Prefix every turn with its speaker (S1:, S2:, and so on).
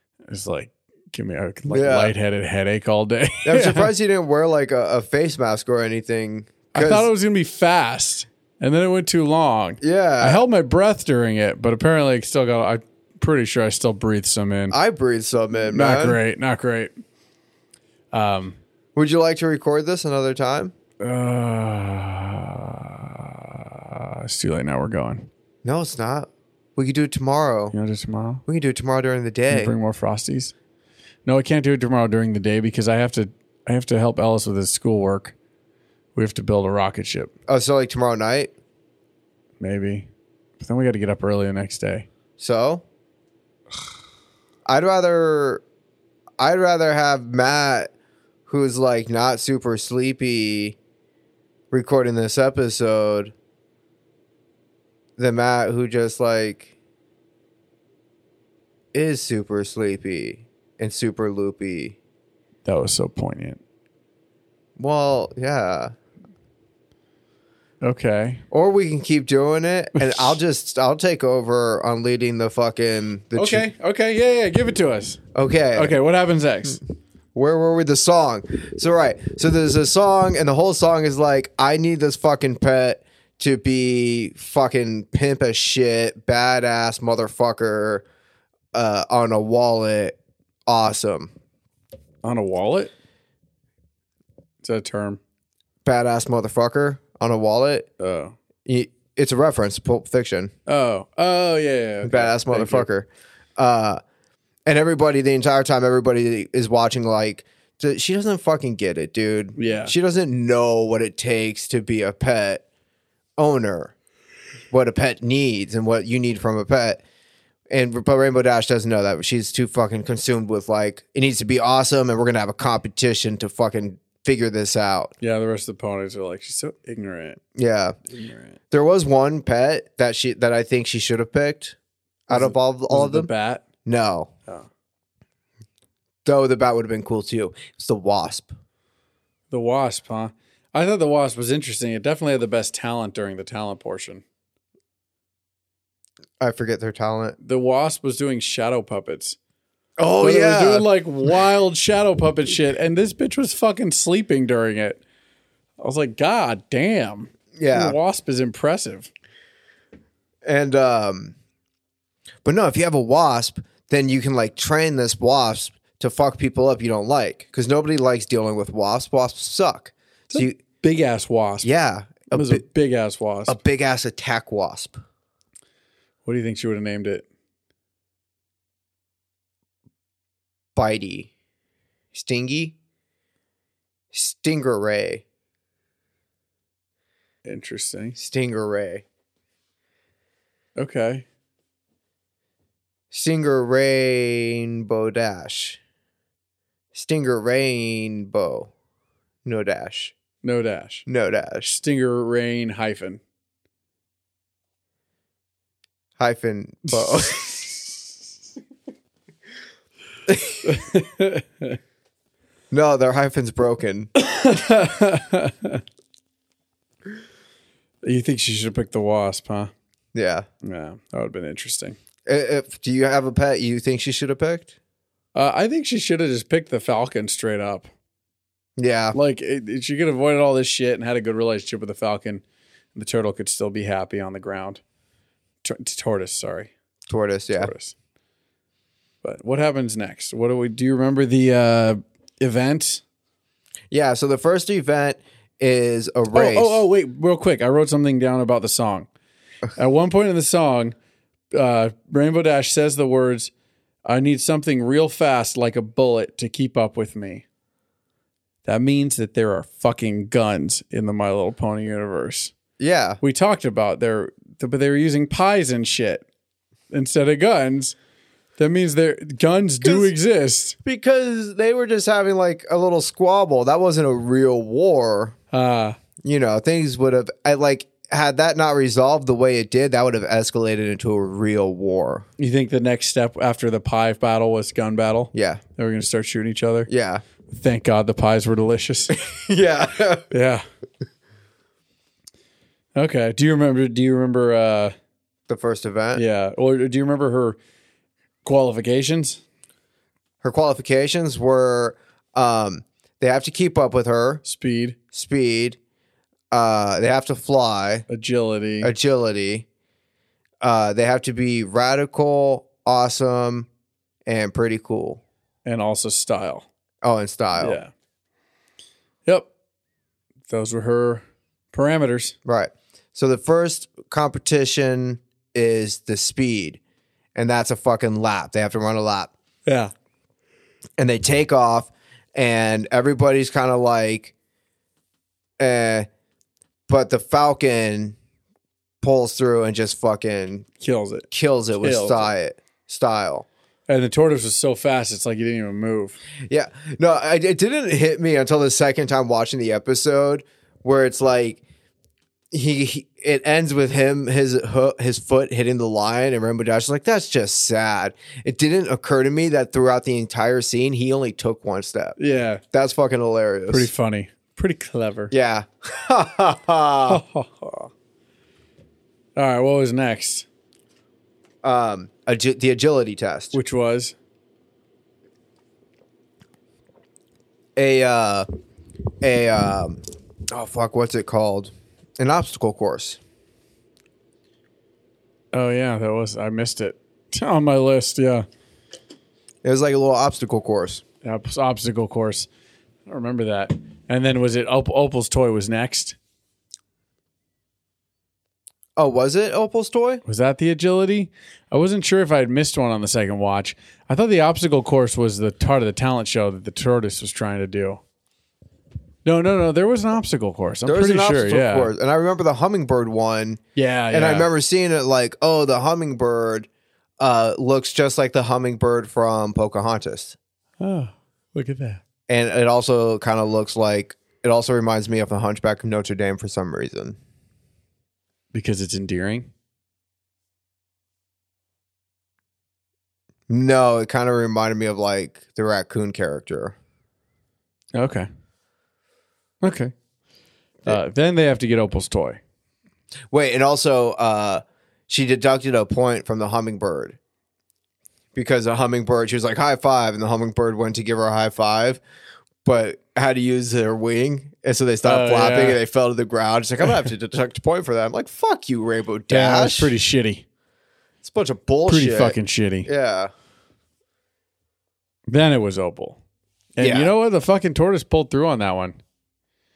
S1: It's like give me a like
S2: Yeah.
S1: lightheaded headache all day.
S2: I'm surprised you didn't wear like a, a face mask or anything.
S1: I thought it was gonna be fast, and then it went too long.
S2: yeah,
S1: I held my breath during it, but apparently I still got. I'm pretty sure I still breathed some in.
S2: I breathed some in,
S1: not
S2: man.
S1: great. Not great. Um.
S2: Would you like to record this another time?
S1: Uh, it's too late now. We're going.
S2: No, it's not. We could do it tomorrow.
S1: You know, just tomorrow.
S2: We can do it tomorrow during the
S1: Can you
S2: day.
S1: Bring more frosties. No, I can't do it tomorrow during the day because I have to. I have to help Ellis with his schoolwork. We have to build a rocket ship,
S2: Oh, so like tomorrow night.
S1: maybe. But then we got to get up early the next day.
S2: So, I'd rather, I'd rather have Matt, who's like not super sleepy, recording this episode, than Matt who just like is super sleepy and super loopy.
S1: That was so poignant.
S2: Well, yeah.
S1: Okay.
S2: Or we can keep doing it, and I'll just I'll take over on leading the fucking the ch-
S1: Okay. Okay. Yeah. Yeah. Give it to us.
S2: okay.
S1: Okay. What happens next?
S2: Where were we? The song. So right. So there's a song, and the whole song is like, I need this fucking pet to be fucking pimp as shit, badass motherfucker uh, on a wallet. Awesome,
S1: On a wallet? Is that a term?
S2: badass motherfucker on a wallet.
S1: Oh.
S2: Y- It's a reference, to Pulp Fiction.
S1: Oh. Oh yeah. yeah, okay.
S2: badass
S1: Thank you.
S2: motherfucker. Uh, and everybody, the entire time, everybody is watching like, d- she doesn't fucking get it, dude.
S1: Yeah.
S2: She doesn't know what it takes to be a pet owner, what a pet needs and what you need from a pet. And but Rainbow Dash doesn't know that. She's too fucking consumed with like, it needs to be awesome and we're going to have a competition to fucking figure this out.
S1: Yeah, the rest of the ponies are like, she's so ignorant.
S2: Yeah.
S1: Ignorant.
S2: There was one pet that she, that I think she should have picked out of all, all
S1: Was it
S2: of them.
S1: The bat.
S2: No.
S1: Oh.
S2: Though the bat would have been cool too. It's the wasp.
S1: The wasp, huh? I thought the wasp was interesting. It definitely had the best talent during the talent portion.
S2: I forget their talent.
S1: The wasp was doing shadow puppets.
S2: Oh
S1: But
S2: yeah,
S1: It was doing like wild shadow puppet shit, and this bitch was fucking sleeping during it. I was like, God damn.
S2: yeah.
S1: The wasp is impressive.
S2: And um, but no, if you have a wasp, then you can like train this wasp to fuck people up you don't like because nobody likes dealing with wasps. Wasps suck. So you,
S1: Big ass wasp.
S2: yeah, a,
S1: It was a
S2: bi-
S1: big ass wasp.
S2: a big ass attack wasp.
S1: What do you think she would have named it?
S2: Bitey, stingy, stinger ray,
S1: Interesting.
S2: stinger ray.
S1: Okay.
S2: Stinger Rainbow Dash. Stinger Rainbow. No dash.
S1: No dash.
S2: No dash.
S1: Stinger rain hyphen.
S2: Hyphen bow. no, their hyphen's broken.
S1: You think she should have picked the wasp, huh?
S2: Yeah.
S1: Yeah, that would have been interesting.
S2: I- If, do you have a pet you think she should have picked?
S1: Uh, I think she should have just picked the falcon straight up.
S2: Yeah.
S1: Like it, it- she could have avoided all this shit and had a good relationship with the falcon. And the turtle could still be happy on the ground. Tur- tortoise, sorry,
S2: Tortoise. Yeah.
S1: tortoise. But what happens next? What do we do? You remember the uh, event?
S2: Yeah, so the first event is a race.
S1: Oh, oh, oh, wait, real quick. I wrote something down about the song. At one point in the song, uh, Rainbow Dash says the words, I need something real fast like a bullet to keep up with me. That means that there are fucking guns in the My Little Pony universe.
S2: Yeah.
S1: We talked about they're but they were using pies and shit instead of guns. That means their guns do
S2: 'Cause-
S1: exist.
S2: Because they were just having like a little squabble. That wasn't a real war.
S1: Uh
S2: You know, things would have I like had that not resolved the way it did, that would have escalated into a real war.
S1: you think the next step after the pie battle was gun battle?
S2: Yeah.
S1: They were gonna start shooting each other.
S2: Yeah.
S1: Thank God the pies were delicious.
S2: Yeah.
S1: yeah. Okay. Do you remember? Do you remember? uh
S2: the first event.
S1: Yeah. Or do you remember her qualifications?
S2: Her qualifications were um they have to keep up with her
S1: Speed,
S2: speed. Uh they have to fly.
S1: agility,
S2: agility. Uh, they have to be radical, awesome, and pretty cool.
S1: and also style.
S2: Oh, and style.
S1: Yeah. Yep. Those were her parameters.
S2: Right. So the first competition is the speed, and that's a fucking lap. They have to run a lap.
S1: Yeah.
S2: and they take off and everybody's kind of like eh but the falcon pulls through and just fucking
S1: Kills it.
S2: kills it with
S1: Kills it.
S2: style style
S1: And the tortoise was so fast, it's like he didn't even move.
S2: yeah no I, it didn't hit me until the second time watching the episode where it's like he, he it ends with him his hook, his foot hitting the line and Rainbow Dash is like that's just sad. It didn't occur to me that throughout the entire scene he only took one step.
S1: Yeah.
S2: That's fucking hilarious.
S1: Pretty funny. Pretty clever.
S2: Yeah.
S1: All right. What was next?
S2: um, agi- the agility test.
S1: Which was
S2: A uh, a um, oh fuck, what's it called? An obstacle course.
S1: Oh yeah, that was I missed it on my list. Yeah,
S2: It was like a little obstacle course.
S1: Ob- obstacle course. I don't remember that. And then was it Op- Opal's toy was next?
S2: Oh, was it Opal's toy?
S1: Was that the agility? I wasn't sure if I had missed one on the second watch. I thought the obstacle course was the part of the talent show that the tortoise was trying to do. No, no, no. There was an obstacle course. I'm
S2: There was
S1: pretty
S2: an
S1: sure.
S2: obstacle
S1: Yeah.
S2: course, and I remember the hummingbird one.
S1: yeah,
S2: And I
S1: yeah.
S2: remember seeing it like, oh, the hummingbird uh, looks just like the hummingbird from Pocahontas,
S1: Oh, look at that.
S2: and it also kind of looks like. It also reminds me of the Hunchback of Notre Dame for some reason.
S1: Because it's endearing.
S2: No, it kind of reminded me of like the raccoon character.
S1: Okay. Okay. Uh, then they have to get Opal's toy.
S2: Wait, and also uh she deducted a point from the hummingbird. Because the hummingbird, she was like high five, and the hummingbird went to give her a high five, but had to use their wing, and so they
S1: Oh,
S2: stopped flapping
S1: yeah.
S2: and they fell to the ground. She's like, I'm gonna have to deduct a point for that. I'm like, fuck you, Rainbow Dash.
S1: Yeah, that's pretty shitty.
S2: it's a bunch of bullshit.
S1: Pretty fucking shitty.
S2: yeah.
S1: Then it was Opal. And
S2: Yeah.
S1: you know what? The fucking tortoise pulled through on that one.